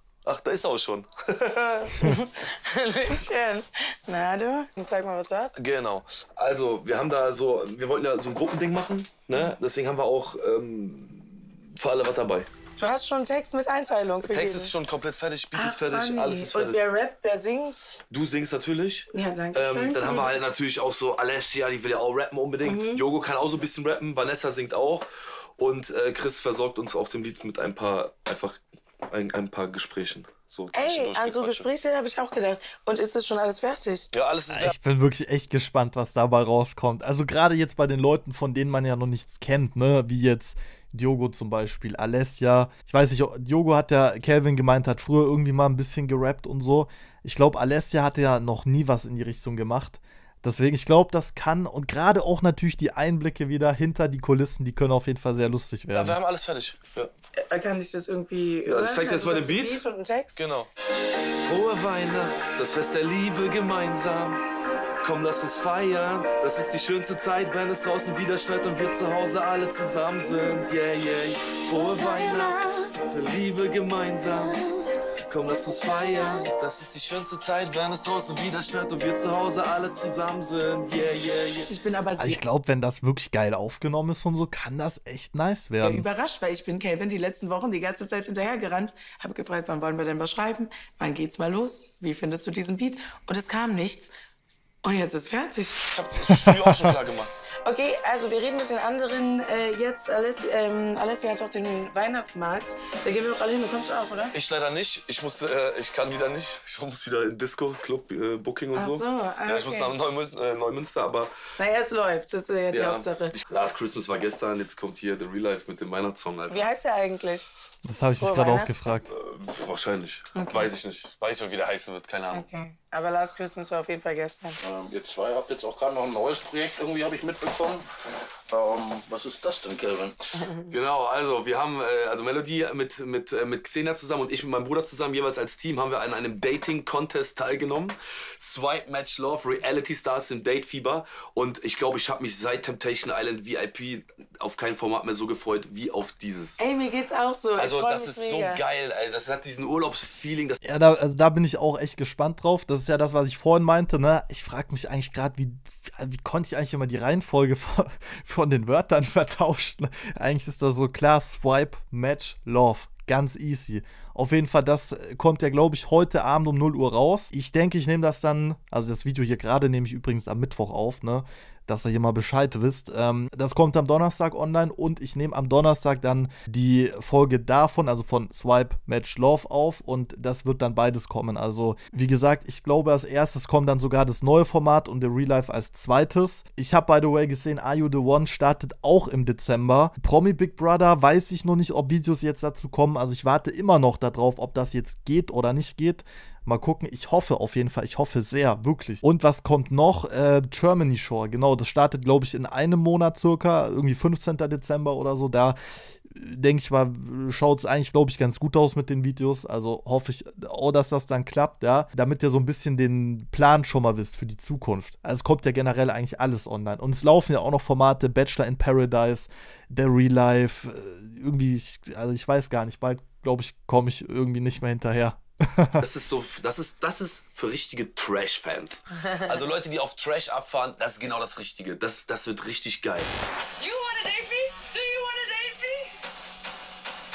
Ach, da ist er auch schon. Hallöchen. Na du? Zeig mal, was du hast. genau. Also, wir haben da so, wir wollten ja so ein Gruppending machen. Ne? Deswegen haben wir auch ähm, für alle was dabei. Du hast schon Text mit Einteilung für Text jeden. ist schon komplett fertig, Beat Ach, ist fertig, funny. alles ist Und fertig. wer rappt, wer singt? Du singst natürlich. Ja, danke. Ähm, dann haben wir halt natürlich auch so Alessia, die will ja auch rappen unbedingt. Mhm. Jogo kann auch so ein bisschen rappen, Vanessa singt auch. Und äh, Chris versorgt uns auf dem Lied mit ein paar, einfach ein, ein paar Gesprächen. So Ey, an so. Gespräche habe ich auch gedacht. Und ist das schon alles fertig? Ja, alles ist fertig. Ich bin wirklich echt gespannt, was dabei rauskommt. Also gerade jetzt bei den Leuten, von denen man ja noch nichts kennt, ne, wie jetzt Diogo zum Beispiel, Alessia. Ich weiß nicht, Diogo hat ja, Calvin gemeint, hat früher irgendwie mal ein bisschen gerappt und so. Ich glaube, Alessia hatte ja noch nie was in die Richtung gemacht. Deswegen, ich glaube, das kann und gerade auch natürlich die Einblicke wieder hinter die Kulissen, die können auf jeden Fall sehr lustig Ja, werden. wir haben alles fertig. Ja. Äh, Kann ich das irgendwie. Ja, ich zeig dir jetzt mal den Also, Beat. und einen Text? Genau. Frohe Weihnacht, das Fest der Liebe gemeinsam. Komm, lass uns feiern. Das ist die schönste Zeit, wenn es draußen wieder schneit und wir zu Hause alle zusammen sind. Yeah, yeah. Frohe Weihnacht, diese Liebe gemeinsam. Komm, lass uns feiern. Das ist die schönste Zeit, wenn es draußen wieder schneit und wir zu Hause alle zusammen sind. Yeah, yeah, yeah. Ich bin aber Also sehr ich glaube, wenn das wirklich geil aufgenommen ist und so, kann das echt nice werden. überrascht, weil ich bin Calvin die letzten Wochen die ganze Zeit hinterhergerannt, habe gefragt, wann wollen wir denn was schreiben? Wann geht's mal los? Wie findest du diesen Beat? Und es kam nichts. Und jetzt ist fertig. Ich hab das Studio auch schon klar gemacht. Okay, also wir reden mit den anderen äh, jetzt. Alessia, ähm, Alessia hat auch den Weihnachtsmarkt. Da gehen wir doch alle hin. Du kommst auch, oder? Ich leider nicht. Ich muss, äh, ich kann wieder nicht. Ich muss wieder in Disco, Club, äh, Booking und Ach so. so, ah, ja, ich muss okay. nach Neumünster, äh, Neumünster aber Naja, es läuft. Das ist ja die ja, Hauptsache. ich, Last Christmas war gestern, jetzt kommt hier The Real Life mit dem Weihnachtssong, Alter. Wie heißt der eigentlich? Das habe ich mich gerade auch gefragt. Äh, wahrscheinlich. Weiß ich nicht. Weiß ich, wie der heißen wird, keine Ahnung. Okay. Aber Last Christmas war auf jeden Fall gestern. Ähm, ihr zwei habt jetzt auch gerade noch ein neues Projekt, irgendwie habe ich mitbekommen. Ähm, was ist das denn, Kelvin? Genau, also wir haben, äh, also Melody mit, mit, äh, mit Xenia zusammen und ich mit meinem Bruder zusammen, jeweils als Team, haben wir an einem Dating-Contest teilgenommen. Swipe Match Love, Reality Stars im Date-Fieber. Und ich glaube, ich habe mich seit Temptation Island VIP auf kein Format mehr so gefreut wie auf dieses. Ey, mir geht's auch so. Also das ist so mega. geil, ey. Das hat diesen Urlaubsfeeling. Ja, da, also da bin ich auch echt gespannt drauf. Das ist ja das, was ich vorhin meinte. Ne? Ich frage mich eigentlich gerade, wie, wie konnte ich eigentlich immer die Reihenfolge von, von den Wörtern vertauschen? Eigentlich ist das so klar: Swipe, Match, Love. Ganz easy. Auf jeden Fall, das kommt ja, glaube ich, heute Abend um 0 Uhr raus. Ich denke, ich nehme das dann, also das Video hier gerade nehme ich übrigens am Mittwoch auf, ne? Dass ihr hier mal Bescheid wisst. Ähm, das kommt am Donnerstag online und ich nehme am Donnerstag dann die Folge davon, also von Swipe Match Love auf und das wird dann beides kommen. Also, wie gesagt, ich glaube, als erstes kommt dann sogar das neue Format und der Real Life als zweites. Ich habe, by the way, gesehen, Are You the One startet auch im Dezember. Promi Big Brother weiß ich noch nicht, ob Videos jetzt dazu kommen. Also, ich warte immer noch darauf, ob das jetzt geht oder nicht geht. Mal gucken, ich hoffe auf jeden Fall, ich hoffe sehr, wirklich. Und was kommt noch? Äh, Germany Shore, genau, das startet, glaube ich, in einem Monat circa, irgendwie 15. Dezember oder so. Da äh, denke ich mal, schaut es eigentlich, glaube ich, ganz gut aus mit den Videos. Also hoffe ich, oh, dass das dann klappt, ja. Damit ihr so ein bisschen den Plan schon mal wisst für die Zukunft. Also es kommt ja generell eigentlich alles online. Und es laufen ja auch noch Formate, Bachelor in Paradise, der Real Life, äh, irgendwie, ich, also ich weiß gar nicht, bald, glaube ich, komme ich irgendwie nicht mehr hinterher. Das ist so, das ist, das ist für richtige Trash-Fans. Also Leute, die auf Trash abfahren, das ist genau das Richtige. Das, das wird richtig geil.